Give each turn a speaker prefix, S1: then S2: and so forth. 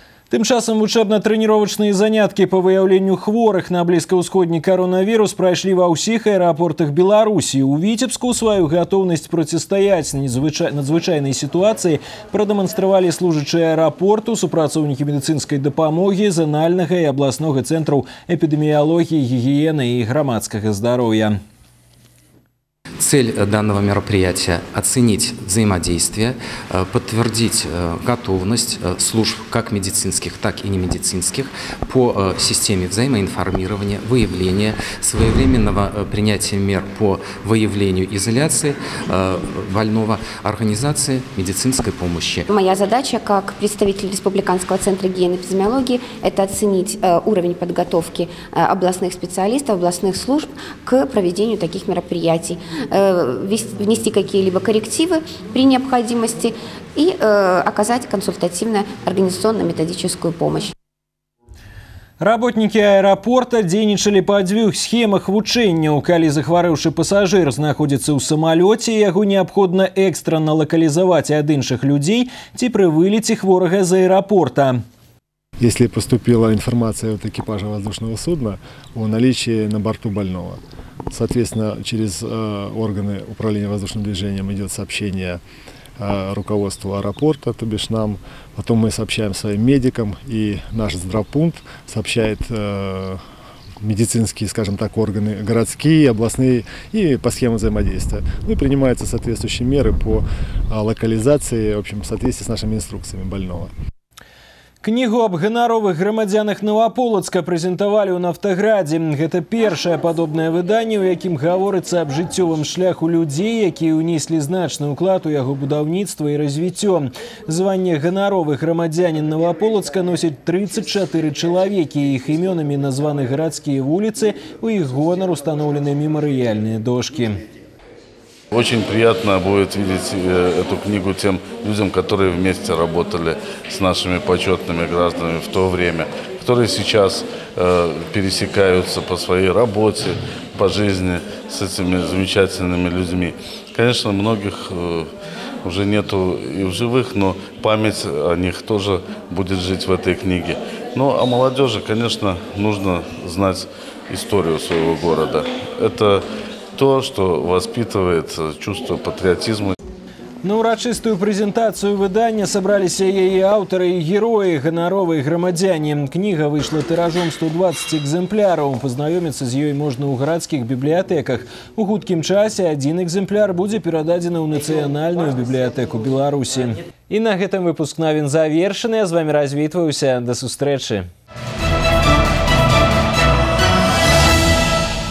S1: Тым часам учебно-тренировочные заняткі по выявлению хворых на блізкаўсходні коронавірус прайшлі ва ўсіх аэропортах Беларуси. У віцебску сваю готовность противостоять незвычай... надзвычайнай сітуацыі прадэманстравалі служачыя аэрапорту, супрацоўнікі медыцынскай дапамогі, занальнага і абласнога цэнтраў эпідэміялогіі, гігіены і грамадскага здароўя.
S2: Цель данного мероприятия – оценить взаимодействие, подтвердить готовность служб как медицинских, так и немедицинских по системе взаимоинформирования, выявления, своевременного принятия мер по выявлению изоляции больного, организации медицинской помощи.
S3: Моя задача как представитель Республиканского центра гигиены и эпидемиологии – это оценить уровень подготовки областных специалистов, областных служб к проведению таких мероприятий, Э, внести какие-либо коррективы при необходимости и э, оказать консультативно-организационно-методическую помощь.
S1: Работники аэропорта дзейнічалі па дзвюх схемах вучэнняў, калі захварэўшы пасажыр знаходзіцца ў самалёце, яго неабходна экстрана лакалізаваць ад іншых людзей ці пры типа вылеце хворага з аэропорта.
S4: Если поступила информация от экипажа воздушного судна о наличии на борту больного, соответственно, через э, органы управления воздушным движением идет сообщение Э, руководству аэропорта, то бишь нам. Потом мы сообщаем своим медикам, и наш здравпункт сообщает э, медицинские, скажем так, органы, городские, областные и по схемам взаимодействия. Ну и принимаются соответствующие меры по локализации, в общем, в соответствии с нашими инструкциями больного.
S1: Книгу об ганаровых грамадзянах Новополоцка презентовали у Нафтаградзе. Это первое подобное выданне, у яким говорится об жыццёвым шляху людей, якія ўнеслі значны уклад у яго будаўніцтва і развіццё. Званне ганаровых грамадзянін Новополоцка носяць 34 чалавекі. Іх імёнамі названы гарадскія вуліцы, у іх гонор устаноўлены мемарыяльныя дошки.
S5: Очень приятно будет видеть э, эту книгу тем людям, которые вместе работали с нашими почетными гражданами в то время, которые сейчас э, пересекаются по своей работе, по жизни с этими замечательными людьми. Конечно, многих э, уже нету и в живых, но память о них тоже будет жить в этой книге. Ну, а молодежи, конечно, нужно знать историю своего города. Это то, что воспитывает э, чувство патриотизма.
S1: На урачыстую прэзентацыю выдання сабраліся ее авторы, и герои, ганаровай громадяне. Книга вышла тиражом 120 экземпляров. Пазнаёміцца с ней можно у городских библиотеках. У хуткім часе один экземпляр будзе перададзены ў национальную библиотеку Беларуси. И на этом выпуск новин завершен. Я а с вами развітваюся да сустрэчы.